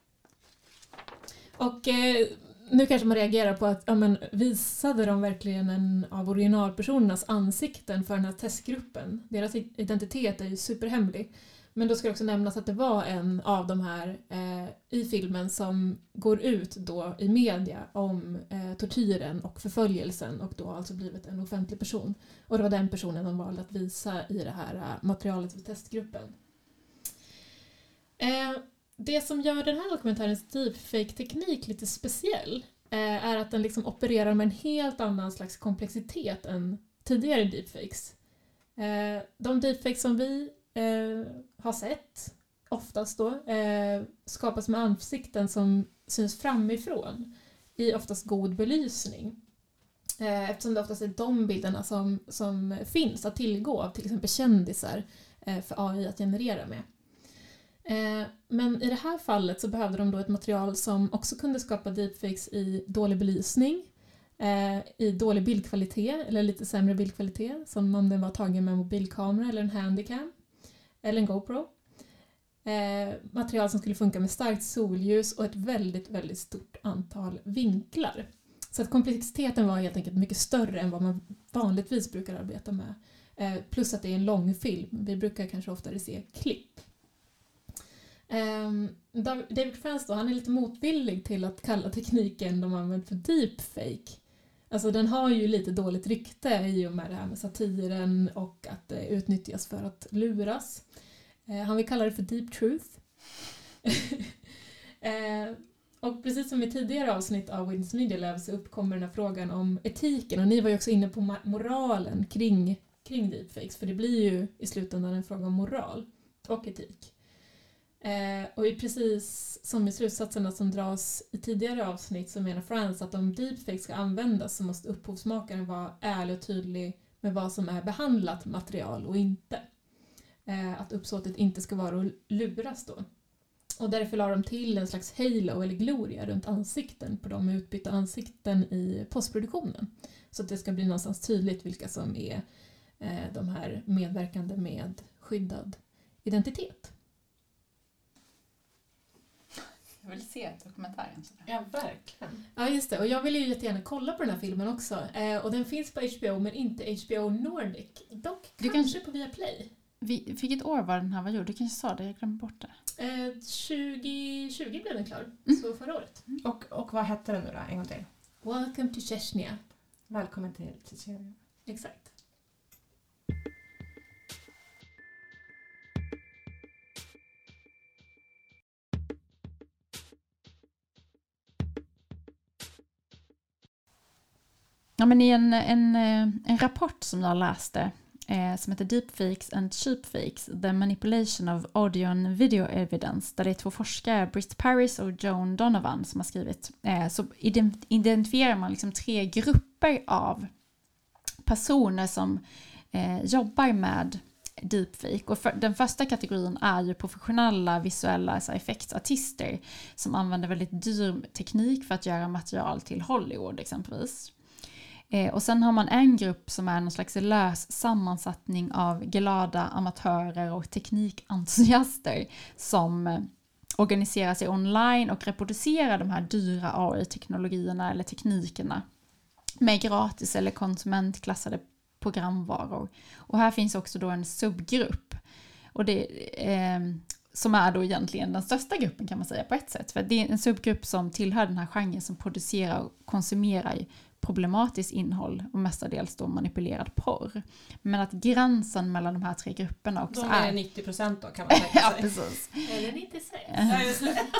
Och eh, nu kanske man reagerar på att ja, men, visade de verkligen en av originalpersonernas ansikten för den här testgruppen? Deras identitet är ju superhemlig. Men då ska det också nämnas att det var en av de här eh, i filmen som går ut då i media om eh, tortyren och förföljelsen och då har alltså blivit en offentlig person. Och det var den personen de valde att visa i det här eh, materialet för testgruppen. Eh, det som gör den här dokumentärens deepfake-teknik typ lite speciell eh, är att den liksom opererar med en helt annan slags komplexitet än tidigare deepfakes. Eh, de deepfakes som vi eh, har sett, oftast då, eh, skapas med ansikten som syns framifrån i oftast god belysning. Eh, eftersom det oftast är de bilderna som, som finns att tillgå av till exempel kändisar eh, för AI att generera med. Eh, men i det här fallet så behövde de då ett material som också kunde skapa deepfakes i dålig belysning, eh, i dålig bildkvalitet eller lite sämre bildkvalitet som om den var tagen med en mobilkamera eller en handycam eller en GoPro. Eh, material som skulle funka med starkt solljus och ett väldigt, väldigt stort antal vinklar. Så att komplexiteten var helt enkelt mycket större än vad man vanligtvis brukar arbeta med. Plus att det är en långfilm. Vi brukar kanske oftare se klipp. Um, David Frans då, han är lite motvillig till att kalla tekniken de använt för deepfake. Alltså den har ju lite dåligt rykte i och med det här med satiren och att det utnyttjas för att luras. Uh, han vill kalla det för deep truth. uh, och precis som i tidigare avsnitt av Winds Media Lab så uppkommer den här frågan om etiken och ni var ju också inne på moralen kring, kring deepfakes för det blir ju i slutändan en fråga om moral och etik. Eh, och i precis som i slutsatserna som dras i tidigare avsnitt så menar Frans att om deepfake ska användas så måste upphovsmakaren vara ärlig och tydlig med vad som är behandlat material och inte. Eh, att uppsåtet inte ska vara att luras då. Och därför la de till en slags halo eller gloria runt ansikten på de utbytta ansikten i postproduktionen. Så att det ska bli någonstans tydligt vilka som är eh, de här medverkande med skyddad identitet. Jag vill se dokumentären. Sådär. ja verkligen. Ja, just det. Och jag vill ju jättegärna kolla på den här filmen också. Eh, och den finns på HBO, men inte HBO Nordic. Dock Du kanske på Viaplay. Vi, vilket år var den här var gjord? Du kanske sa det, jag glömde bort det. Eh, 2020 blev den klar, Mm. så förra året. Och, och vad hette den nu då? En gång till. Welcome to Chechnya. Välkommen till Tjetjenien. Exakt. Ja, men i en, en, eh, en rapport som jag läste eh, som heter Deepfakes and Cheapfakes, The Manipulation of Audio and Video Evidence, där det är två forskare, Britt Paris och Joan Donovan, som har skrivit, eh, så identifierar man liksom tre grupper av personer som eh, jobbar med deepfake. Och för, den första kategorin är ju professionella visuella alltså effektartister som använder väldigt dyr teknik för att göra material till Hollywood exempelvis. Eh, och sen har man en grupp som är någon slags lös sammansättning av glada amatörer och teknikentusiaster som eh, organiserar sig online och reproducerar de här dyra AI-teknologierna eller teknikerna med gratis eller konsumentklassade programvaror. Och här finns också då en subgrupp. Och det, eh, som är då egentligen den största gruppen kan man säga på ett sätt. För det är en subgrupp som tillhör den här genren som producerar och konsumerar problematiskt innehåll och mestadels då manipulerad porr. Men att gränsen mellan de här tre grupperna också de är... är 90 procent då kan man sig. ja, precis. Eller 96.